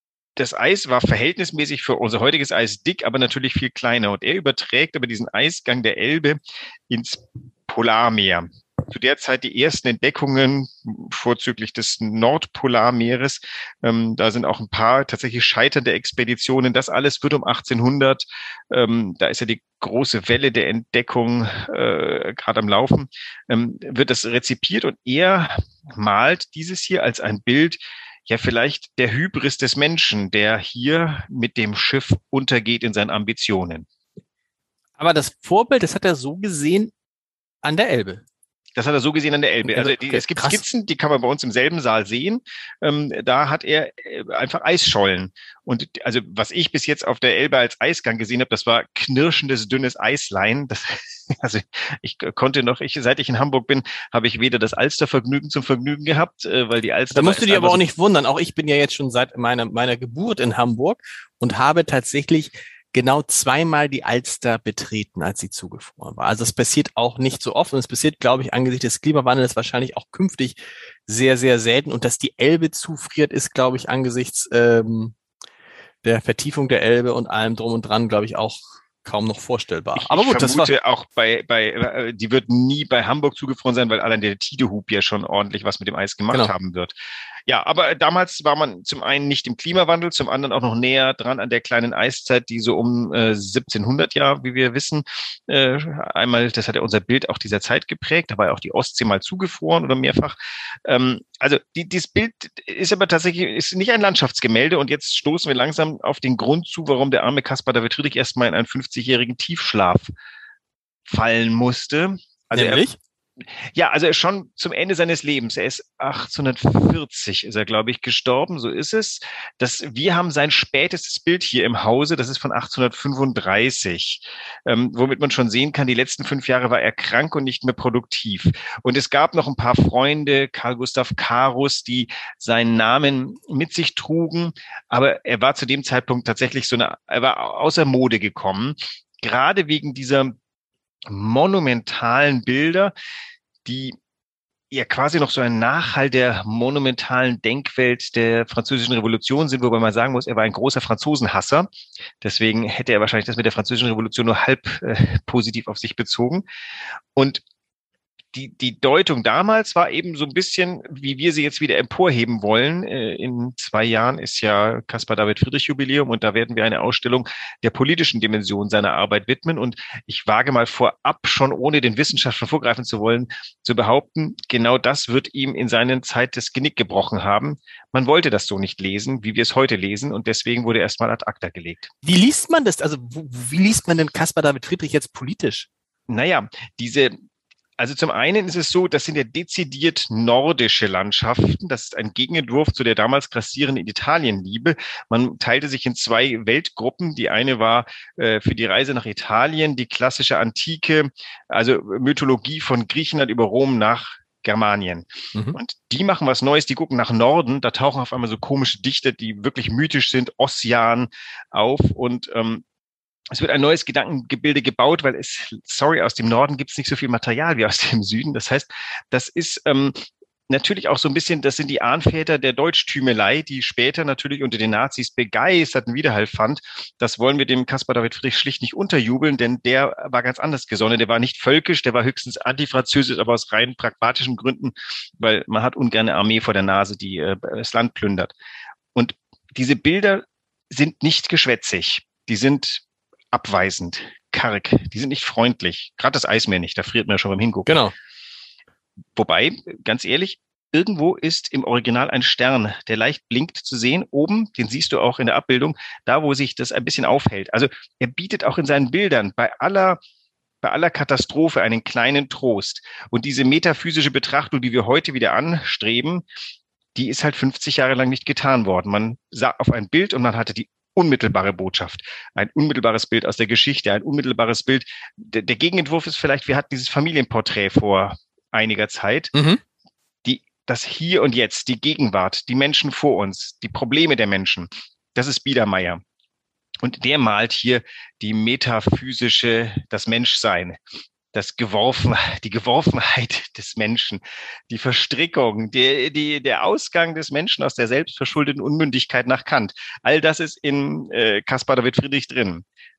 das Eis war verhältnismäßig für unser heutiges Eis dick, aber natürlich viel kleiner. Und er überträgt aber diesen Eisgang der Elbe ins Polarmeer. zu der Zeit die ersten Entdeckungen, vorzüglich des Nordpolarmeeres. Ähm, da sind auch ein paar tatsächlich scheiternde Expeditionen. Das alles wird um 1800, ähm, da ist ja die große Welle der Entdeckung äh, gerade am Laufen, ähm, wird das rezipiert und er malt dieses hier als ein Bild, ja vielleicht der Hybris des Menschen, der hier mit dem Schiff untergeht in seinen Ambitionen. Aber das Vorbild, das hat er so gesehen an der Elbe. Das hat er so gesehen an der Elbe. Also die, es gibt Krass. Skizzen, die kann man bei uns im selben Saal sehen. Ähm, da hat er äh, einfach Eisschollen. Und also was ich bis jetzt auf der Elbe als Eisgang gesehen habe, das war knirschendes, dünnes Eislein. Das, also ich konnte noch, ich, seit ich in Hamburg bin, habe ich weder das Alstervergnügen zum Vergnügen gehabt, äh, weil die Alster. Da musst du dir aber auch nicht wundern. Auch ich bin ja jetzt schon seit meiner, meiner Geburt in Hamburg und habe tatsächlich genau zweimal die Alster betreten, als sie zugefroren war. Also es passiert auch nicht so oft und es passiert, glaube ich, angesichts des Klimawandels wahrscheinlich auch künftig sehr, sehr selten. Und dass die Elbe zufriert, ist, glaube ich, angesichts ähm, der Vertiefung der Elbe und allem drum und dran, glaube ich, auch kaum noch vorstellbar. Ich, Aber gut, ich vermute das war auch bei, bei, äh, die wird nie bei Hamburg zugefroren sein, weil allein der Tidehub ja schon ordentlich was mit dem Eis gemacht genau. haben wird. Ja, aber damals war man zum einen nicht im Klimawandel, zum anderen auch noch näher dran an der kleinen Eiszeit, die so um äh, 1700 ja, wie wir wissen, äh, einmal, das hat ja unser Bild auch dieser Zeit geprägt, da war ja auch die Ostsee mal zugefroren oder mehrfach. Ähm, also die, dieses Bild ist aber tatsächlich ist nicht ein Landschaftsgemälde und jetzt stoßen wir langsam auf den Grund zu, warum der arme Kaspar David Friedrich erstmal in einen 50-jährigen Tiefschlaf fallen musste. Also Nämlich? Ja, also er ist schon zum Ende seines Lebens. Er ist 1840, ist er, glaube ich, gestorben. So ist es. Das, wir haben sein spätestes Bild hier im Hause. Das ist von 1835, ähm, womit man schon sehen kann, die letzten fünf Jahre war er krank und nicht mehr produktiv. Und es gab noch ein paar Freunde, Karl Gustav Karus, die seinen Namen mit sich trugen. Aber er war zu dem Zeitpunkt tatsächlich so eine, er war außer Mode gekommen. Gerade wegen dieser monumentalen Bilder, die ja quasi noch so ein Nachhall der monumentalen Denkwelt der französischen Revolution sind, wobei man sagen muss, er war ein großer Franzosenhasser. Deswegen hätte er wahrscheinlich das mit der französischen Revolution nur halb äh, positiv auf sich bezogen. Und die, die Deutung damals war eben so ein bisschen, wie wir sie jetzt wieder emporheben wollen. Äh, in zwei Jahren ist ja Caspar David Friedrich Jubiläum und da werden wir eine Ausstellung der politischen Dimension seiner Arbeit widmen. Und ich wage mal vorab, schon ohne den Wissenschaftlern vorgreifen zu wollen, zu behaupten, genau das wird ihm in seinen Zeit das Genick gebrochen haben. Man wollte das so nicht lesen, wie wir es heute lesen und deswegen wurde erstmal ad acta gelegt. Wie liest man das? Also wie liest man denn Caspar David Friedrich jetzt politisch? Naja, diese, also zum einen ist es so, das sind ja dezidiert nordische Landschaften. Das ist ein Gegenentwurf zu der damals grassierenden Italienliebe. Man teilte sich in zwei Weltgruppen. Die eine war äh, für die Reise nach Italien, die klassische Antike, also Mythologie von Griechenland über Rom nach Germanien. Mhm. Und die machen was Neues, die gucken nach Norden, da tauchen auf einmal so komische Dichter, die wirklich mythisch sind, Ossian auf und ähm, es wird ein neues Gedankengebilde gebaut, weil es, sorry, aus dem Norden gibt es nicht so viel Material wie aus dem Süden. Das heißt, das ist ähm, natürlich auch so ein bisschen, das sind die Ahnväter der Deutschtümelei, die später natürlich unter den Nazis begeisterten Widerhall fand. Das wollen wir dem Caspar David Friedrich schlicht nicht unterjubeln, denn der war ganz anders gesonnen. Der war nicht völkisch, der war höchstens antifranzösisch, aber aus rein pragmatischen Gründen, weil man hat ungern eine Armee vor der Nase, die äh, das Land plündert. Und diese Bilder sind nicht geschwätzig. Die sind abweisend, karg. Die sind nicht freundlich. Gerade das Eismeer nicht, da friert man ja schon beim Hingucken. Genau. Wobei, ganz ehrlich, irgendwo ist im Original ein Stern, der leicht blinkt zu sehen. Oben, den siehst du auch in der Abbildung, da wo sich das ein bisschen aufhält. Also er bietet auch in seinen Bildern bei aller bei aller Katastrophe einen kleinen Trost. Und diese metaphysische Betrachtung, die wir heute wieder anstreben, die ist halt 50 Jahre lang nicht getan worden. Man sah auf ein Bild und man hatte die unmittelbare Botschaft, ein unmittelbares Bild aus der Geschichte, ein unmittelbares Bild. Der, der Gegenentwurf ist vielleicht, wir hatten dieses Familienporträt vor einiger Zeit. Mhm. Die, das Hier und Jetzt, die Gegenwart, die Menschen vor uns, die Probleme der Menschen, das ist Biedermeier. Und der malt hier die metaphysische, das Menschsein das Geworfen, die Geworfenheit des Menschen, die Verstrickung, die, die, der Ausgang des Menschen aus der selbstverschuldeten Unmündigkeit nach Kant. All das ist in äh, Caspar David Friedrich drin,